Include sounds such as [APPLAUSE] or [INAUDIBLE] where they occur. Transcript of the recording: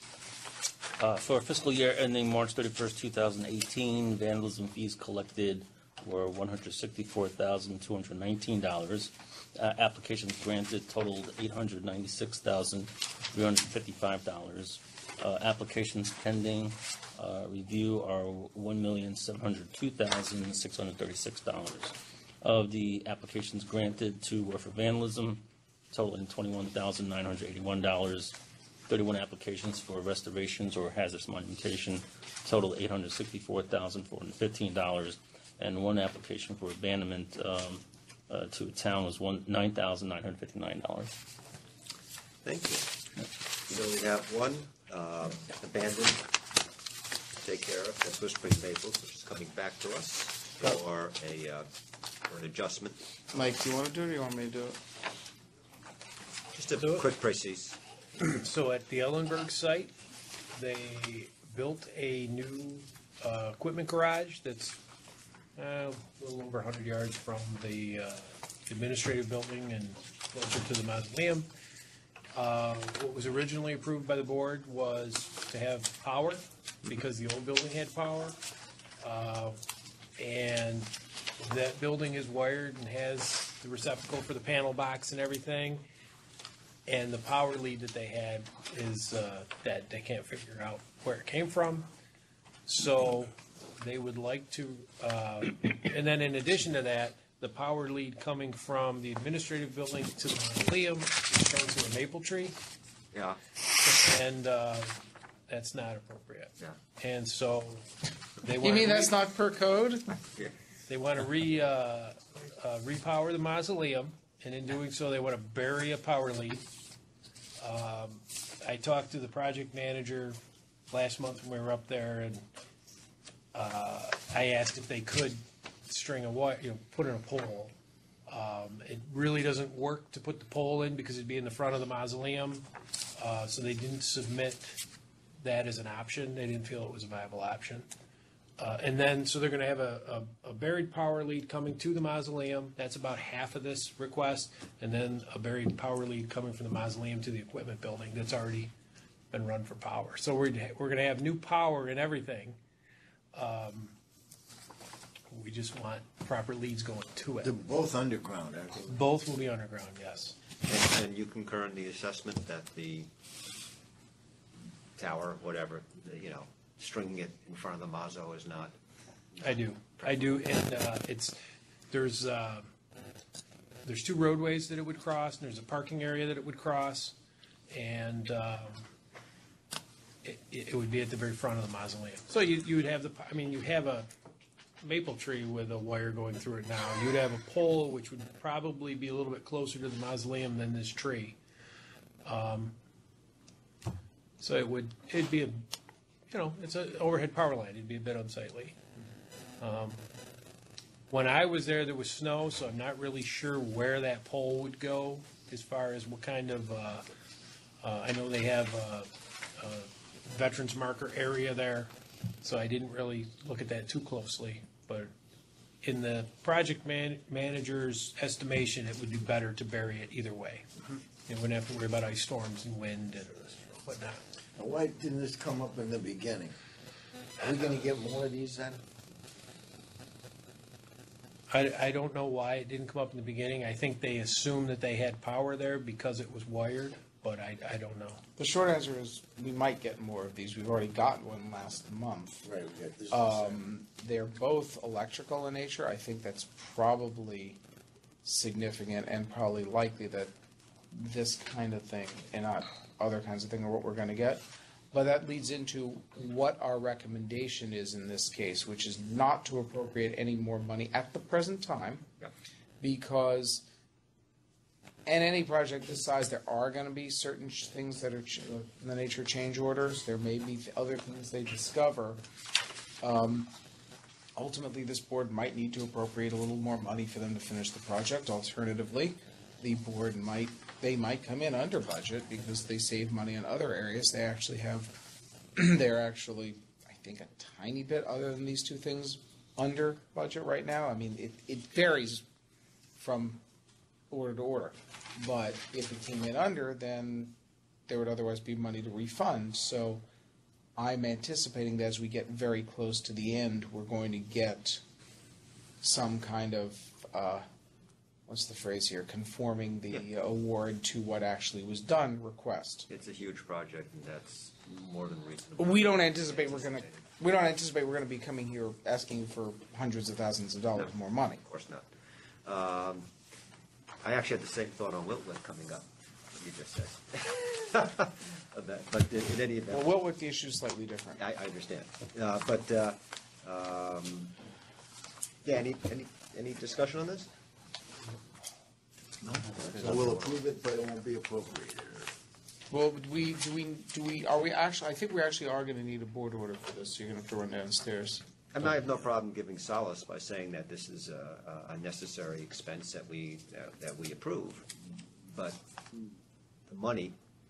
Uh, For fiscal year ending March thirty-first, two thousand eighteen, vandalism fees collected were $164,219. Uh, Applications granted totaled $896,355. Uh, Applications pending uh, review are $1,702,636. Of the applications granted, two were for vandalism totaling $21,981. 31 applications for restorations or hazardous monumentation total $864,415. And one application for abandonment um, uh, to a town was one, nine thousand nine hundred fifty-nine dollars. Thank you. We only have one um, abandoned to take care of, that's Whispering Maples, which is coming back to us for a, uh, for an adjustment. Mike, do you want to do it or you want me to do it? Just a Do it. quick précis. [CLEARS THROAT] So at the Ellenburg site, they built a new uh, equipment garage that's uh, a little over 100 yards from the uh, administrative building and closer to the mausoleum. Uh, What was originally approved by the board was to have power, because the old building had power. Uh, And that building is wired and has the receptacle for the panel box and everything. And the power lead that they had is uh, that they can't figure out where it came from. So they would like to, uh, and then in addition to that, the power lead coming from the administrative building to the mausoleum is shown to a maple tree. Yeah. And uh, that's not appropriate. Yeah. And so they want. You mean that's not per code? They want to re, uh, uh, repower the mausoleum, and in doing so, they want to bury a power lead. Um, I talked to the project manager last month when we were up there, and, uh, I asked if they could string a wire, you know, put in a pole. Um, it really doesn't work to put the pole in because it'd be in the front of the mausoleum, uh, so they didn't submit that as an option. They didn't feel it was a viable option. Uh, and then, so they're gonna have a, a, a buried power lead coming to the mausoleum, that's about half of this request, and then a buried power lead coming from the mausoleum to the equipment building that's already been run for power. So we're, we're gonna have new power and everything. Um, We just want proper leads going to They're it. both underground, aren't they? Both will be underground, yes. And, and you concur in the assessment that the tower, whatever, the, you know, stringing it in front of the mazo is not, I do, I do, and uh, it's, there's, uh, there's two roadways that it would cross, and there's a parking area that it would cross, and um, it, it would be at the very front of the mausoleum. So you, you would have the, I mean, you have a maple tree with a wire going through it now. You'd have a pole, which would probably be a little bit closer to the mausoleum than this tree. Um, So it would, it'd be a, you know, it's an overhead power line, it'd be a bit unsightly. Um, When I was there, there was snow, so I'm not really sure where that pole would go as far as what kind of, uh, uh, I know they have a, a veterans marker area there, so I didn't really look at that too closely. But in the project man, manager's estimation, it would be better to bury it either way. Mm-hmm. You wouldn't have to worry about ice storms and wind and whatnot. Now, Why didn't this come up in the beginning? Are we gonna get more of these then? I, I don't know why it didn't come up in the beginning. I think they assumed that they had power there because it was wired, but I, I don't know. The short answer is we might get more of these. We've already gotten one last month. Right, we got this. one. Um, they're both electrical in nature. I think that's probably significant and probably likely that this kind of thing and not other kinds of thing are what we're gonna get. But that leads into what our recommendation is in this case, which is not to appropriate any more money at the present time. Yeah. Because in any project this size, there are gonna be certain things that are ch- in the nature of change orders. There may be other things they discover. Um, Ultimately, this board might need to appropriate a little more money for them to finish the project. Alternatively, the board might, they might come in under budget because they save money in other areas. They actually have, [CLEARS THROAT] they're actually, I think, a tiny bit other than these two things under budget right now. I mean, it, it varies from order to order. But if it came in under, then there would otherwise be money to refund. So I'm anticipating that as we get very close to the end, we're going to get some kind of, uh, what's the phrase here, conforming the award to what actually was done request. It's a huge project, and that's more than reasonable. We don't anticipate we're gonna, we don't anticipate we're gonna be coming here asking for hundreds of thousands of dollars more money. Of course not. Um, I actually had the same thought on Wiltwyck coming up, what you just said. [LAUGHS] Of But in in any event. Well, Wiltwyck, the issue's slightly different. I, I understand. Uh, But, uh, um, yeah, any, any, any discussion on this? No. So we'll approve it, but it won't be appropriated. Well, do we, do we, do we, are we actually, I think we actually are gonna need a board order for this, you're gonna have to run downstairs. I mean, I have no problem giving solace by saying that this is a, a- a necessary expense that we, that- that we approve. But the money,